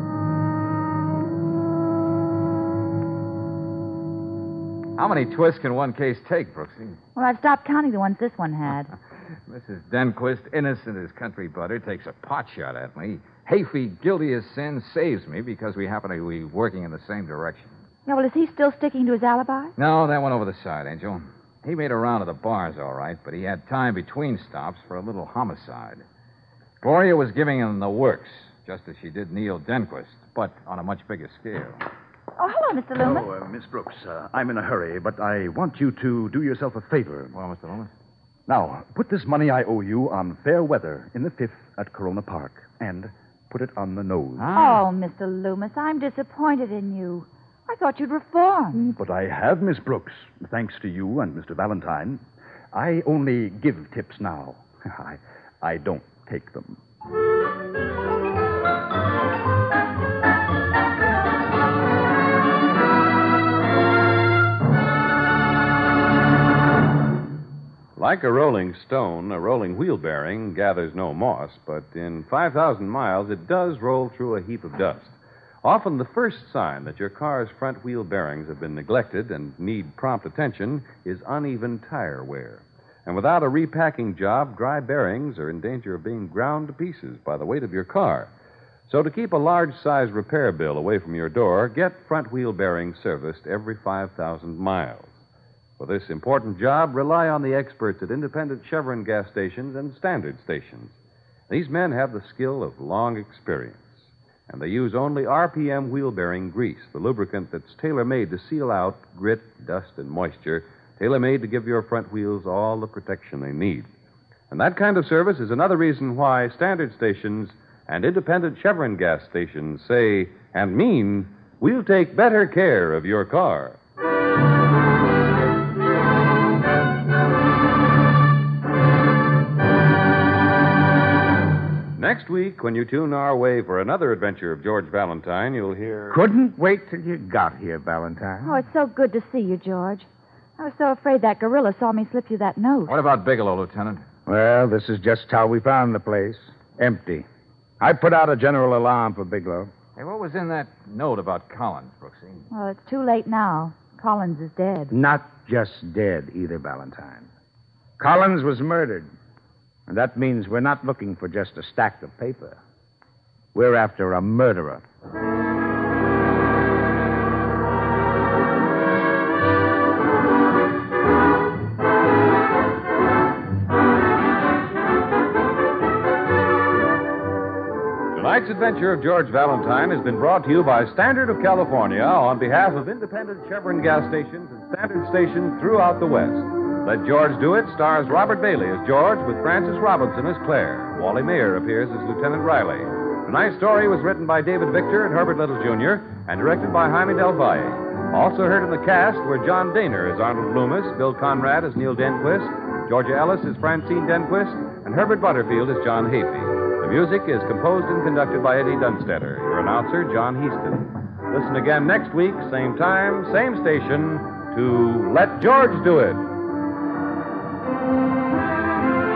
How many twists can one case take, Brooksy? Well, I've stopped counting the ones this one had. Mrs. Denquist, innocent as country butter, takes a pot shot at me. Hafey, guilty as sin, saves me because we happen to be working in the same direction. Yeah, well, is he still sticking to his alibi? No, that went over the side, Angel. He made a round of the bars, all right, but he had time between stops for a little homicide. Gloria was giving him the works, just as she did Neil Denquist, but on a much bigger scale. Oh, hello, Mr. Loomis. Oh, uh, Miss Brooks, uh, I'm in a hurry, but I want you to do yourself a favor. Well, Mr. Loomis? Now, put this money I owe you on fair weather in the fifth at Corona Park, and put it on the nose. Oh, Mr. Loomis, I'm disappointed in you. I thought you'd reform. But I have, Miss Brooks, thanks to you and Mr. Valentine. I only give tips now. I, I don't take them. Like a rolling stone, a rolling wheel bearing gathers no moss, but in 5,000 miles it does roll through a heap of dust. Often the first sign that your car's front wheel bearings have been neglected and need prompt attention is uneven tire wear. And without a repacking job, dry bearings are in danger of being ground to pieces by the weight of your car. So to keep a large size repair bill away from your door, get front wheel bearings serviced every 5,000 miles. For this important job, rely on the experts at independent Chevron gas stations and standard stations. These men have the skill of long experience, and they use only RPM wheel bearing grease, the lubricant that's tailor made to seal out grit, dust, and moisture, tailor made to give your front wheels all the protection they need. And that kind of service is another reason why standard stations and independent Chevron gas stations say and mean we'll take better care of your car. Next week, when you tune our way for another adventure of George Valentine, you'll hear. Couldn't wait till you got here, Valentine. Oh, it's so good to see you, George. I was so afraid that gorilla saw me slip you that note. What about Bigelow, Lieutenant? Well, this is just how we found the place empty. I put out a general alarm for Bigelow. Hey, what was in that note about Collins, Brooksy? Well, it's too late now. Collins is dead. Not just dead either, Valentine. Collins was murdered. And that means we're not looking for just a stack of paper. We're after a murderer. Tonight's adventure of George Valentine has been brought to you by Standard of California on behalf of independent Chevron gas stations and standard stations throughout the West. Let George Do It stars Robert Bailey as George with Francis Robinson as Claire. Wally Mayer appears as Lieutenant Riley. Tonight's story was written by David Victor and Herbert Little Jr. and directed by Jaime Del Valle. Also heard in the cast were John Daner as Arnold Loomis, Bill Conrad as Neil Denquist, Georgia Ellis as Francine Denquist, and Herbert Butterfield as John Hafey. The music is composed and conducted by Eddie Dunstetter, your announcer, John Heaston. Listen again next week, same time, same station, to Let George Do It.